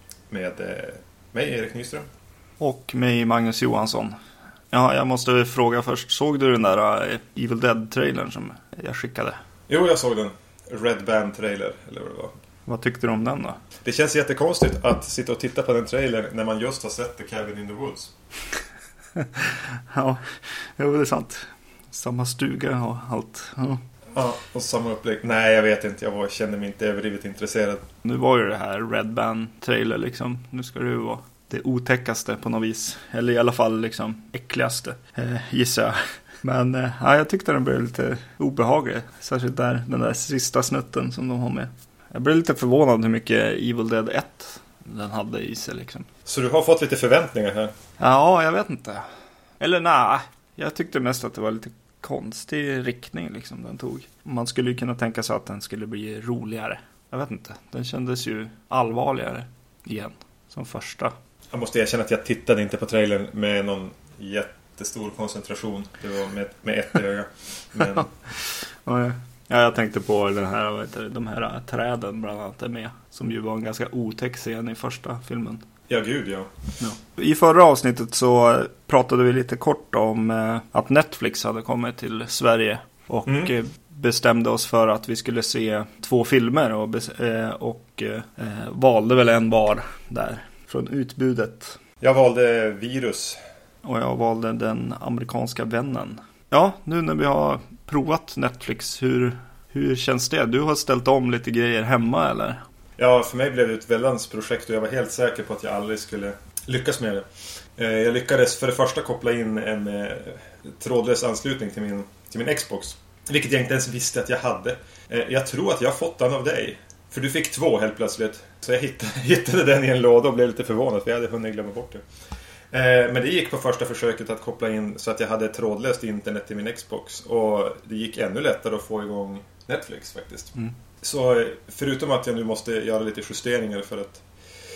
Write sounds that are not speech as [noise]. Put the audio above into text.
Med eh, mig Erik Nyström. Och mig Magnus Johansson. Ja, jag måste fråga först. Såg du den där eh, Evil Dead-trailern som jag skickade? Jo, jag såg den. Red Band-trailer, eller vad det var. Vad tyckte du om den då? Det känns jättekonstigt att sitta och titta på den trailern när man just har sett The Cabin in the Woods. [laughs] ja, jo, det är sant. Samma stuga och allt. Ja. Ja, och samma upplägg. Nej, jag vet inte. Jag var, kände mig inte överdrivet intresserad. Nu var ju det här Red Band-trailer liksom. Nu ska det ju vara det otäckaste på något vis. Eller i alla fall liksom äckligaste, eh, gissar jag. Men eh, ja, jag tyckte den blev lite obehaglig. Särskilt där, den där sista snutten som de har med. Jag blev lite förvånad hur mycket Evil Dead 1 den hade i sig liksom. Så du har fått lite förväntningar här? Ja, jag vet inte. Eller nej, jag tyckte mest att det var lite konstig riktning liksom den tog. Man skulle ju kunna tänka sig att den skulle bli roligare. Jag vet inte, den kändes ju allvarligare igen. Som första. Jag måste erkänna att jag tittade inte på trailern med någon jättestor koncentration. Det var med, med ett öga. Men... [laughs] ja, jag tänkte på den här, vad heter det, de här träden bland annat är med. Som ju var en ganska otäck scen i första filmen. Ja, gud ja. ja. I förra avsnittet så pratade vi lite kort om eh, att Netflix hade kommit till Sverige. Och mm. Eh, bestämde oss för att vi skulle se två filmer och, eh, och valde väl en var där från utbudet. Jag valde Virus. Och jag valde Den amerikanska vännen. Ja, nu när vi har provat Netflix, hur, hur känns det? Du har ställt om lite grejer hemma eller? Ja, för mig blev det ett väldans projekt och jag var helt säker på att jag aldrig skulle lyckas med det. Eh, jag lyckades för det första koppla in en eh, trådlös anslutning till min, till min Xbox. Vilket jag inte ens visste att jag hade. Eh, jag tror att jag har fått den av dig. För du fick två helt plötsligt. Så jag hittade, [laughs] hittade den i en låda och blev lite förvånad för jag hade hunnit glömma bort det. Men det gick på första försöket att koppla in så att jag hade trådlöst internet till min Xbox. Och det gick ännu lättare att få igång Netflix faktiskt. Mm. Så förutom att jag nu måste göra lite justeringar för att